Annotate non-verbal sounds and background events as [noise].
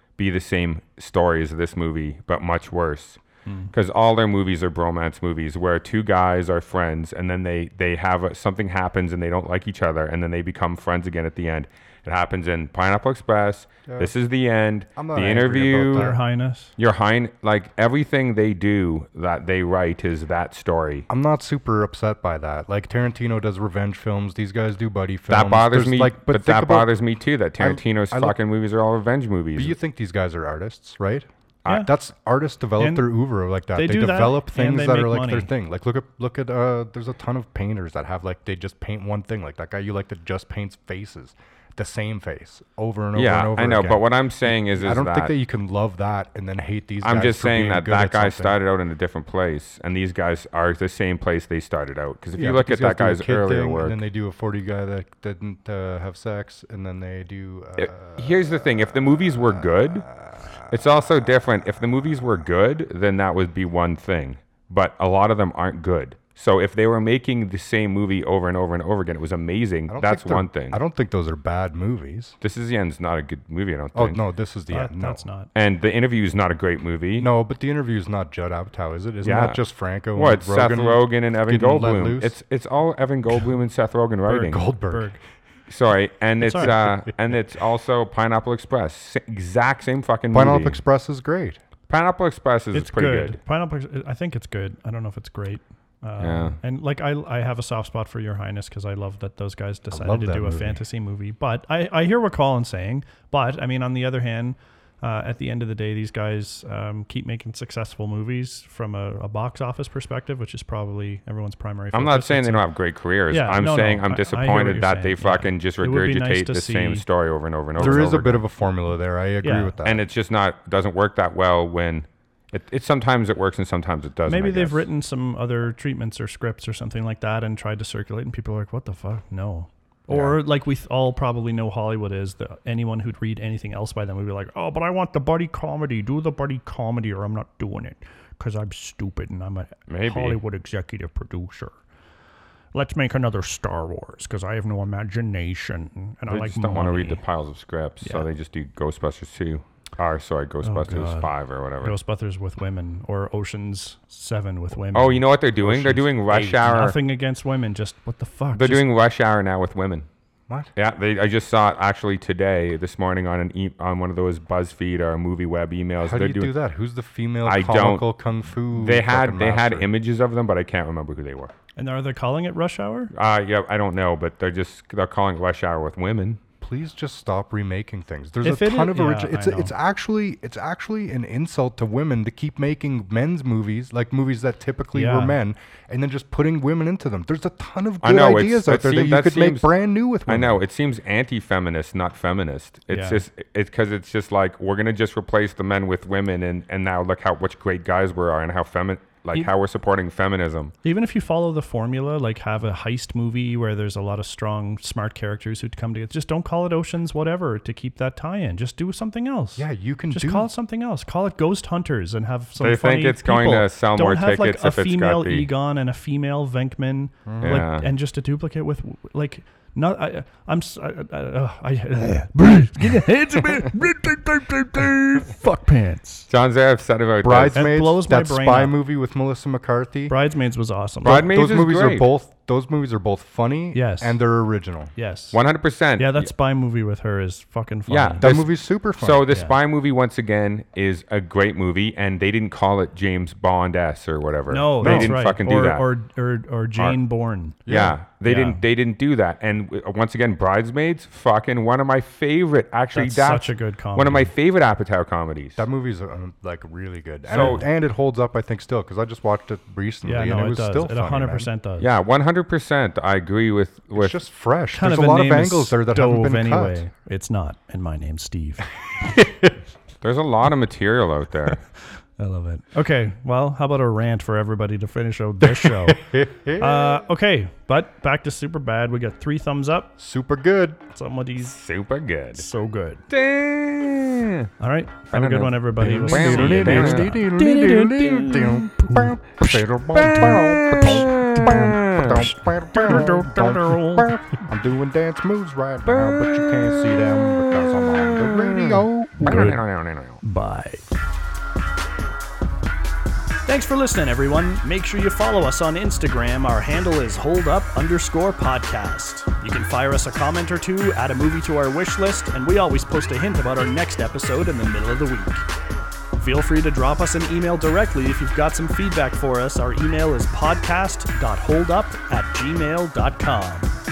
be the same story as this movie, but much worse. Hmm. Because all their movies are bromance movies where two guys are friends and then they, they have a, something happens and they don't like each other and then they become friends again at the end. It happens in Pineapple Express. This is the end. I'm not the angry about interview. that. Your Highness. Your hind, like everything they do that they write is that story. I'm not super upset by that. Like Tarantino does revenge films. These guys do buddy films. That bothers There's, me. Like, but but, think that about- bothers me too. That Tarantino's I look- fucking movies are all revenge movies. But you think these guys are artists, right? Uh, Yeah. That's artists develop And their oeuvre like that. they They, do that, develop and things they that make are like their money. thing. Like look at look at uh, there's a ton of painters that have like they just paint one thing. Like that guy you like that just paints faces, the same face over and over yeah, and over. I know. again. But what I'm saying is, is I don't that, think that you can love that and then hate these. I'm guys just for saying being that good that at guy something. started out in a different place, and these guys are the same place they started out. Because if Yeah, you but look these at that guys guy's do a kid earlier thing, work, and then they do a 40 guy that didn't uh, have sex, and then they do. Uh, It- here's the thing: if the movies were good, it's also different. If the movies were good, then that would be one thing. But a lot of them aren't good. So if they were making the same movie over and over and over again, it was amazing. I don't That's think they're- one thing. I don't think those are bad movies. This is the end's not a good movie. I don't Oh think. no, this is the That- end. No, That's not. And the interview is not a great movie. No, but the interview is not Judd Apatow, is it? Isn't Yeah. that just Franco? Well, and it's Seth Rogen and Evan getting let Goldblum. loose? It's it's all Evan Goldblum and Seth [laughs] Rogen writing. Goldberg. Sorry, and it's all right. uh, and it's also Pineapple Express. S- exact same fucking Pineapple movie. Express is great. Pineapple Express is It's pretty good. good. Pineapple. Ex- I think it's good. I don't know if it's great. Um, Yeah. And like I, I have a soft spot for Your Highness because I love that those guys decided love to that do a movie. fantasy movie. But I, I hear what Colin's saying. But I mean, on the other hand, uh, at the end of the day, these guys um, keep making successful movies from a, a box office perspective, which is probably everyone's primary. I'm focus. not saying It's they a- don't have great careers. Yeah, I'm no, saying no, I- I hear I'm what you're disappointed that they saying, yeah. fucking just It would be regurgitate nice to the same see- story over and over and over. There and is a over bit again. of a formula there. I agree Yeah. with that. and it's just not doesn't work that well when it, it sometimes it works and sometimes it doesn't. Maybe I they've guess. written some other treatments or scripts or something like that and tried to circulate, and people are like, "What the fuck? No." Or like we th- all probably know Hollywood is that anyone who'd read anything else by them would be like, "Oh, but I want the buddy comedy. Do the buddy comedy, or I'm not doing it because I'm stupid and I'm a Maybe. Hollywood executive producer." Let's make another Star Wars because I have no imagination and I They like just don't want to read the money." piles of scripts, so Yeah. Oh, they just do Ghostbusters two, or sorry, Ghostbusters God. five or whatever. [laughs] Ghostbusters with women or Ocean's Seven with women. oh, you know what they're doing? They're doing Rush Hour. nothing against women, just what the fuck? They're Just- doing Rush Hour now with women. What? Yeah, they, I just saw it actually today, this morning on an e- on one of those BuzzFeed or Movie Web emails. How do they're you doing, do that? Who's the female I don't- comical kung fu? They had fucking they had master? images of them, but I can't remember who they were. And are they calling it rush hour? Uh, yeah, I don't know, but they're just they're calling it Rush Hour with women. Please just stop remaking things. There's If a it ton is- of original. yeah, it's I know. it's actually it's actually an insult to women to keep making men's movies like movies that typically Yeah. were men, and then just putting women into them. There's a ton of good I know, it's- ideas that out there seem- that you that could seems- make brand new with. I Women. know it seems anti-feminist, not feminist. It's Yeah. just it's because it's just like we're gonna just replace the men with women, and and now look how much great guys we are, and how femin like how we're supporting feminism. Even if you follow the formula, like have a heist movie where there's a lot of strong, smart characters who'd come together, just don't call it Oceans, whatever, to keep that tie in. Just do something else. Yeah, you can Just do call it something else. Call it Ghost Hunters and have some. They think funny it's going people. to sell Don't more have tickets like if a it's got female the- Mm. Egon and a female Venkman, Yeah. like, and just a duplicate with like. Not I, I'm s- I, I, uh, [laughs] [laughs] I [laughs] fuck pants. John's very upset about this. Bridesmaids. blows my that brain spy up. movie with Melissa McCarthy. Bridesmaids was awesome. Bridesmaids Those is movies great. are both those movies are both funny Yes. and they're original. Yes. 100%. Yeah, that spy movie with her is fucking funny. Yeah, That This- movie's super funny. So the spy movie once again is a great movie, and they didn't call it James Bond S or whatever. No, they that's didn't right. fucking do or, that. Or or or Jane Bourne. yeah. they didn't. They didn't do that. And w- once again, Bridesmaids, fucking one of my favorite. Actually, That's that's such a good One comedy. of my favorite Apatow comedies. that movie's um, like really good, and, So- it, and it holds up, I think, still because I just watched it recently Yeah, and no, it it, was does. still it funny, man. 100% does. yeah, one hundred percent. I agree with with It's just fresh. Kind There's of a lot name of is angles there that haven't Dove been anyway. cut. It's not, and my name's [laughs] Steve. There's a lot of material [laughs] out there. I love it. Okay, well, how about a rant for everybody to finish out this [laughs] show? uh, okay, but back to super bad. We got three thumbs up. Super good. Somebody's Super good. so good. Damn. All right, have a good one, everybody. We'll see you next time. I'm doing dance moves right now, but you can't see them because I'm on the radio. Bye. Thanks for listening, everyone. Make sure you follow us on Instagram. Our handle is holdup underscore podcast. You can fire us a comment or two, add a movie to our wish list, and we always post a hint about our next episode in the middle of the week. Feel free to drop us an email directly if you've got some feedback for us. Our email is podcast.holdup at gmail.com.